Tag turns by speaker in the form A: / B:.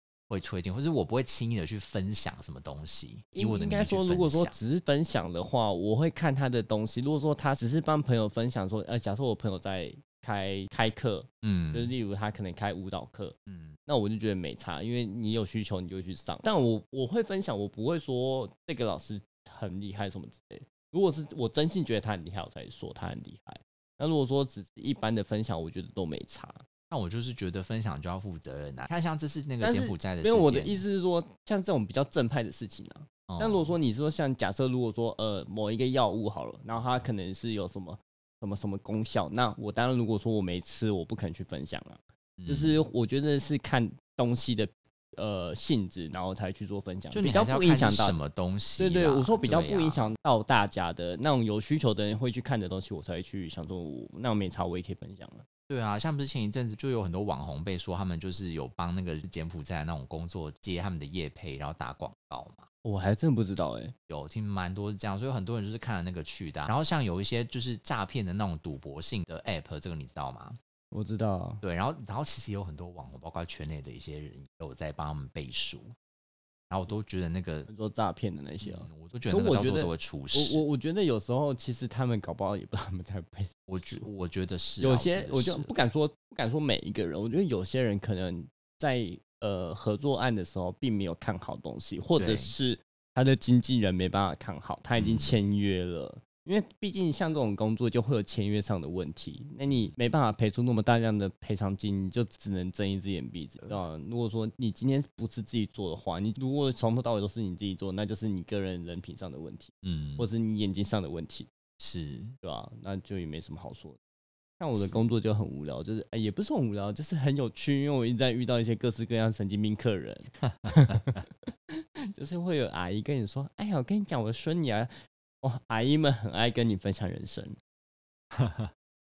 A: 会推荐，或者我不会轻易的去分享什么东西。以我的
B: 应
A: 能
B: 该
A: 力去
B: 说，如果
A: 分
B: 说
A: 享
B: 只是分享的话，我会看他的东西。如果说他只是帮朋友分享说，呃，假设我朋友在开开课，就是
A: 嗯
B: 例如他可能开舞蹈课，
A: 嗯
B: 那我就觉得没差，因为你有需求你就去上。但我我会分享，我不会说这个老师很厉害什么之类的。如果是我真心觉得他很厉害，我才说他很厉害。那如果说只是一般的分享，我觉得都没差。
A: 那我就是觉得分享就要负责任啊。看像这是那个
B: 但是
A: 柬埔寨的
B: 因
A: 事
B: 为
A: 件，
B: 我的意思是说，像这种比较正派的事情啊，
A: 嗯，
B: 但如果说你说像假设如果说呃某一个药物好了，然后它可能是有什么什么什么功效，那我当然如果说我没吃，我不肯去分享啊。
A: 嗯
B: 就是我觉得是看东西的呃性质，然后才去做分享，啊
A: 就你
B: 比较
A: 还是要
B: 不影
A: 看
B: 响
A: 是
B: 到
A: 什。么东西
B: 对
A: 啦。
B: 对，我说比较不
A: 对
B: 影
A: 啊
B: 响到大家的那种有需求的人会去看的东西，我才会去想说，我那我没差，我也可以分享了。
A: 对啊，像不是前一阵子就有很多网红被说他们就是有帮那个柬埔寨那种工作接他们的业配，然后打广告嘛。
B: 我还真不知道哎、
A: 有听蛮多是这样，所以很多人就是看了那个去的啊、然后像有一些就是诈骗的那种赌博性的 app，这个你知道吗？
B: 我知道啊，
A: 对，然后然后其实有很多网红，包括圈内的一些人，也有在帮他们背书，然后我都觉得那个，
B: 很多诈骗的那些啊。
A: 嗯我都觉得那
B: 可
A: 个
B: 我
A: 到时
B: 觉
A: 候
B: 得
A: 都会出
B: 我
A: 事。
B: 我我觉得有时候其实他们搞不好也不知道他们在被，
A: 我觉我觉得是啊、
B: 有些我
A: 觉
B: 就
A: 得是
B: 不敢说不敢说每一个人，我觉得有些人可能在呃合作案的时候并没有看好东西，或者
A: 对
B: 是他的经纪人没办法看好，他已经
A: 嗯
B: 签约了。因为毕竟像这种工作就会有签约上的问题，那你没办法赔出那么大量的赔偿金，你就只能睁一只眼闭一只眼啊。如果说你今天不是自己做的话，你如果从头到尾都是你自己做，那就是你个人人品上的问题，
A: 嗯，
B: 或是你眼睛上的问题。
A: 是
B: 对吧、那就也没什么好说的。像我的工作就很无聊，就是、哎也不是很无聊，就是很有趣，因为我一直在遇到一些各式各样神经病客人， 就是会有阿姨跟你说：“哎呀，我跟你讲，我的孙女啊，哇，阿姨们很爱跟你分享人生，